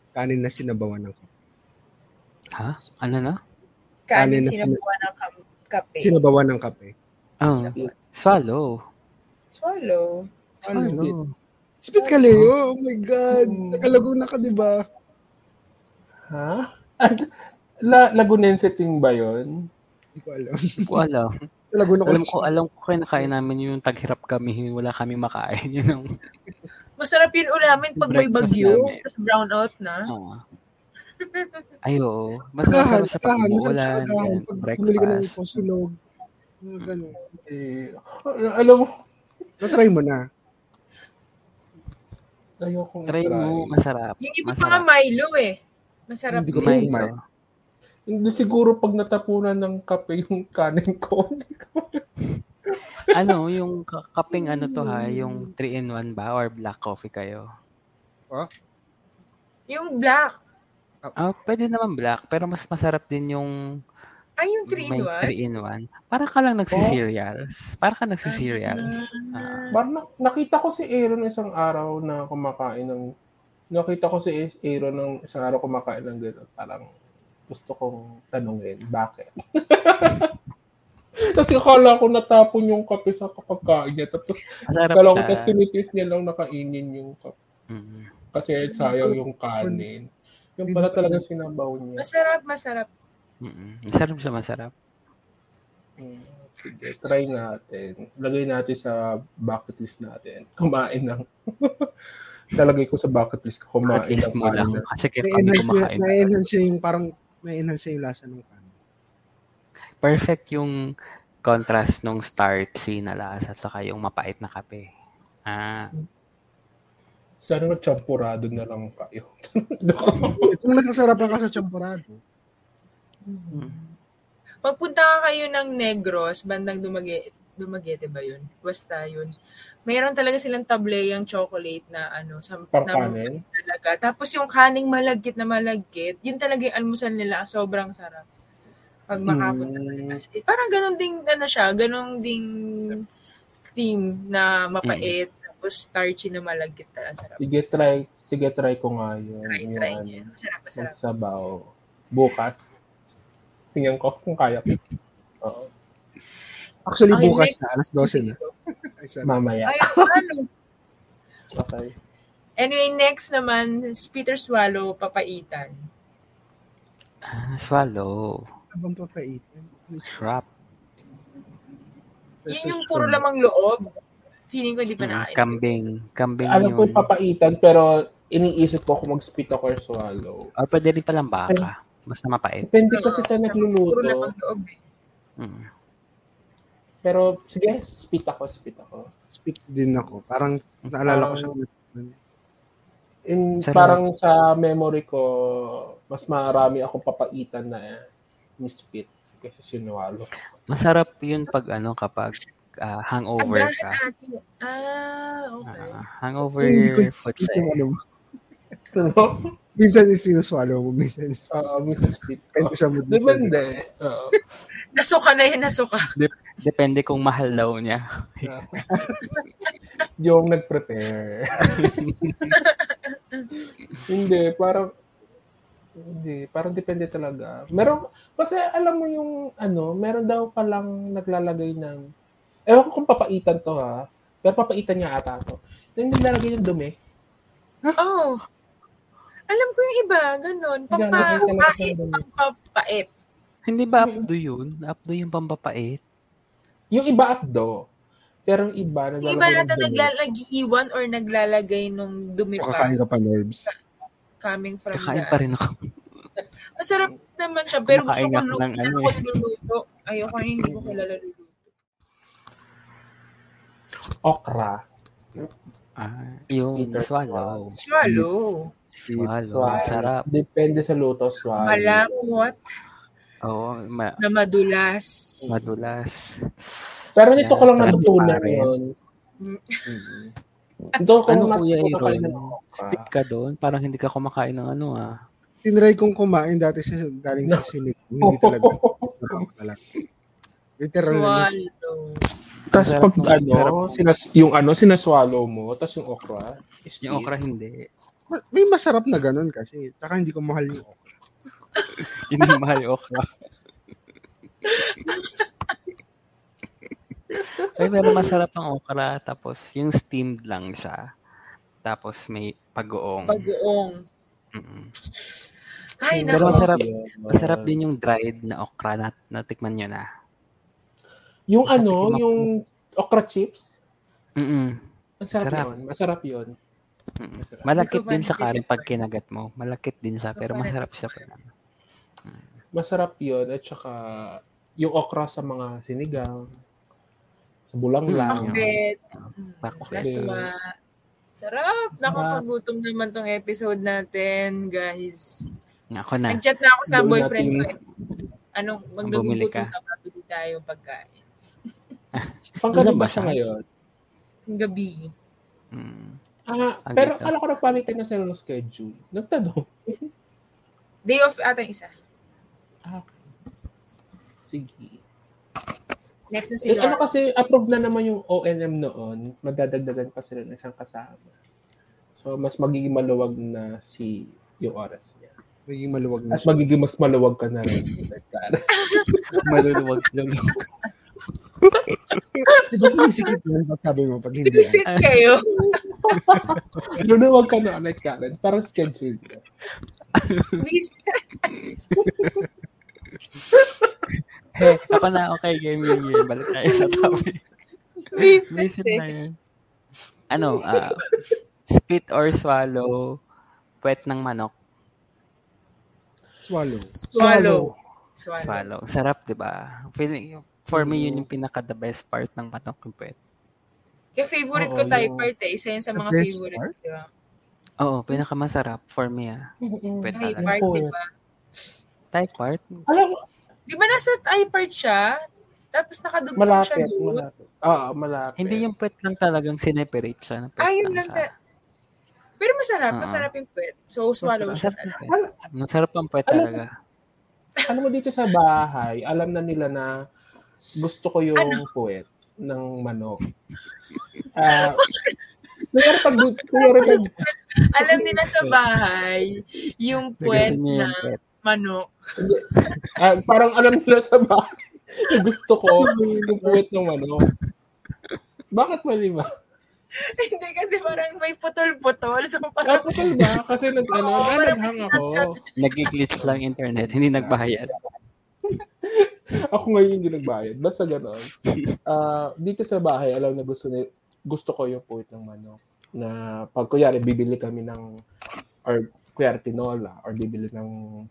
kanin na sinabawan ng kape. Ha? Ano na? Kanin Kanin na sinabuan ng kam- kape. Sinabawan ng kape. Ah. Oh, swallow. Swallow. Swallow. Spit ka, Leo. Oh my God. Nakalaguna ka, di ba? Ha? At, la, Lagunense thing ba yun? Hindi ko alam. Hindi ko alam. Sa Laguna Alam ko, alam ko kinakain namin yung taghirap kami, wala kami makain. Yun ang, Masarap yun ulamin pag may Breakfast bagyo. namin. Tapos brown out na. Oo. ano. ay, oo. Mas Agahan, masarap siya pag agahan, masarap umuulan, siya agahan. ganun, Pag bumili ka ng breakfast. Hmm. posilog, mga ganun. Eh, alam mo, Na-try mo na. ayokong Try mo, masarap. Yung iba pa nga Masarap. Milo eh. Masarap Hindi ko yun. pa Kumain kumain. ko. Hindi siguro pag natapunan ng kape yung kanin ko. hindi ko- ano, yung ka- kaping ano to ha, yung 3-in-1 ba or black coffee kayo? Yung black. Ah, pwede naman black, pero mas masarap din yung Ay, yung may 3-in-1? 3-in-1. Para ka lang nagsisereals. Para ka nagsisereals. Ah. Bar- na- nakita ko si Aaron isang araw na kumakain ng nakita ko si Aaron ng isang araw kumakain ng gano'n. Parang gusto kong tanungin, bakit? Kasi akala ko natapon yung kape sa kapagkain niya. Tapos Masarap akala ko siya. tapos tinitis niya lang nakainin yung kape. Mm. Kasi sayang yung kanin. Yung pala talaga sinabaw niya. Masarap, masarap. Mm-mm. Masarap siya, masarap. Mm, Sige, try natin. Lagay natin sa bucket list natin. Kumain ng... Lalagay ko sa bucket list ko. Kumain At least ng mo lang. kanin. Kasi kaya kami Na-enhance niya, kumakain. na-enhance niya yung parang, na-enhance niya yung lasa ng kanin. Perfect yung contrast nung starchy na lasa at saka yung mapait na kape. Ah, Sana nga champurado na lang kayo. Kung nasasarapan ka sa champurado, Pagpunta ka kayo ng Negros, bandang Dumaguete, Dumaguete ba yun? Basta yun. Mayroon talaga silang tableyang chocolate na ano, sa, Pang na kanin. talaga. Tapos yung kaning malagkit na malagkit, yun talaga yung almusal nila. Sobrang sarap. Pag makapunta Mm. talaga. As in, Parang ganun ding, ano siya, ganun ding team na mapait. Tapos starchy na malagkit talaga. Sarap. Sige, try. Sige, try ko nga yun. Try, Yung try ano, niya. Masarap, masarap. Sabaw. Bukas. Tingnan ko kung kaya ko. Oo. actually Okay, bukas next. na, alas 12 na. Ay, sana. Mamaya. Ay, ano? Okay. Anyway, next naman, Peter Swallow, papaitan. ah, swallow. Habang papaitin. Crap. Yun yung puro lamang loob. Feeling ko hindi pa Mm, nakain. kambing. Kambing Alam ko yun. papaitan pero iniisip ko kung mag-spit ako or swallow. Or pwede rin palang baka. Basta mapait. Depende kasi sa Puro nagluluto. lamang loob. eh. Mm. Pero sige, spit ako, spit ako. Speak din ako. Parang naalala ko siya. Oh, In, Sarap. parang sa memory ko, mas marami akong papaitan na eh, spit kasi sinuwalo. Masarap yun pag ano, kapag ah, hangover Agahan ka. natin. Ah, okay. Ah, So, hangover hindi ko food speak yung ano mo. Ano? Minsan is sinuswallow mo, minsan is Oo, minsan Ah, spit ko. kahit isa mo din. Depende. Oo. Nasuka na yun, nasuka. Depende kung mahal daw niya. Ah. yung nag-prepare. hindi, parang hindi, parang depende talaga. Meron, kasi alam mo yung ano, meron daw palang naglalagay ng, ewan ko kung papaitan to ha, pero papaitan niya ata to. Yung naglalagay ng dumi. Oh. Alam ko yung iba, ganun. Naglalagay Pampa, talaga siya pait, ng dumi. pampapait. Hindi ba Mm-hmm. updo yun? Updo yung pampapait? Yung iba abdo, pero Ano yung iba Kasi iba naglalagay ng nata dumi. naglalagay iwan or naglalagay nung dumi So, pa kakain ka pa nerves. coming from Kakain the- pa rin ako. Masarap naman siya, pero Kumakain gusto ko ako nung ng ano ano eh. ko niluluto. Ayoko na hindi ko kilala luluto. Okra. Ah, yung Peter swallow. Swallow. Sweet. Swallow. Sarap. Depende sa luto, swallow. Malamot Oo, ma- na madulas. madulas. Pero nito ko lang Yeah, natutunan transparent. yun. Mm. Mm. Ito ko Ano lang kuya natutunan kayo Aaron? ng okra. Speak ka doon. Parang hindi ka kumakain ng ano ah. Tinry kong kumain dati sa galing sa sinig. Hindi talaga. Sarap talaga. Literal na Swallow. Tapos Masarap pag nung- masarap ano, nung- sinas, yung ano, sinaswallow mo, tapos yung okra. is Yung okra hindi. Ma- May masarap na ganun kasi. Tsaka hindi ko mahal yung okra. Hindi mahal yung okra. Ay, pero masarap ang okra. Tapos, yung steamed lang siya. Tapos, may pag-oong. Pag-uong. Mm-mm. Mm. Ay, Pero nako. masarap. Yun. Masarap din yung dried na okra. Nat natikman nyo na. Yung ano, Nakatikim ako. yung okra chips. Mm-mm. Masarap, Sarap. yun. Masarap yun. Mm. Masarap. Malakit Ikaw ba, din siya hindi Karen ka- pag kinagat mo. Malakit din siya, Ikaw pero ba, masarap hindi siya. ka- pa rin. Masarap yun. At saka, yung okra sa mga sinigang. Sa bulanglang. Mm. Bakbet. Bakbet. Laswa. Sarap. Mm, Nakakagutom naman tong episode natin, guys. Mm, Ako na. Nag-chat na ako sa Gawin boyfriend ko. natin- eh. Anong Bumili ka. maglugugutom ka, babili tayo ng pagkain. Panggabi Ilan ba ba siya siya? ngayon? Ang gabi. Mm. Ah, Ang pero ganda. kala ko nagpamitan na sila ng schedule. Nagtanong. Day off ata yung isa. Ah, okay. sige. Next na si Eh, ano Laura. kasi, approve na naman yung ONM noon. Magdadagdagan pa sila ng isang kasama. So, mas magiging maluwag na si yung oras niya. Magiging maluwag na At siya. magiging mas maluwag ka na rin. Maluluwag lang. Di ba sumisikip mo pag sabi mo pag hindi? Visit kayo. Maluwag ka na ulit, Karen. Parang schedule ka. Visit. Eh, ako na. Okay, game, game, game. Balik tayo sa topic. Visit Visit. na yun. Ano, ah, spit or swallow, puwet ng manok, Swallow. Swallow. Swallow. swallow. Sarap, di ba? Feeling, for me, yun yung pinaka-the best part ng manok, yung puwet. Kaya favorite Oo, ko Thai yung- part eh. Isa yun sa mga Best favorite. part? Diba? Oo, pinaka-masarap for me, ah. Puwet Thai talaga. part, Yung di ba? Thai part? Alam mo, Di ba nasa Thai part siya? Tapos nakadugtong siya malapit, doon. malapit. Oo, malapit. Hindi yung puwet lang talagang sineperate siya. na puwet Ah, yun lang. siya. ta- Pero masarap. Ah. Masarap yung puwet. So, swallow Masarap siya talaga. ang puwet. Masarap ang puwet Alam mo- talaga. Alam mo dito sa bahay, alam na nila na gusto ko yung Ano? puwet ng manok. Ah, Kunyari pag, kunyari pag, Alam nila sa bahay, yung puwet Gusto niya na yung puwet. manok. Ah, parang alam nila sa bahay. yung gusto ko, yung puwet ng manok. Bakit mali ba? Hindi kasi parang may putol-putol. So, parang Tapos ba? Kasi nag, ano, Oo, ah, parang naghang ako. Nag-glitch lang internet. Hindi nagbayad. Ako ngayon yung ginagbayad. Basta ganon. Ah, dito sa bahay, alam na gusto, ni, gusto ko yung puwet ng manok. Na pag kuyari, bibili kami ng, or kuyari tinola, or bibili ng,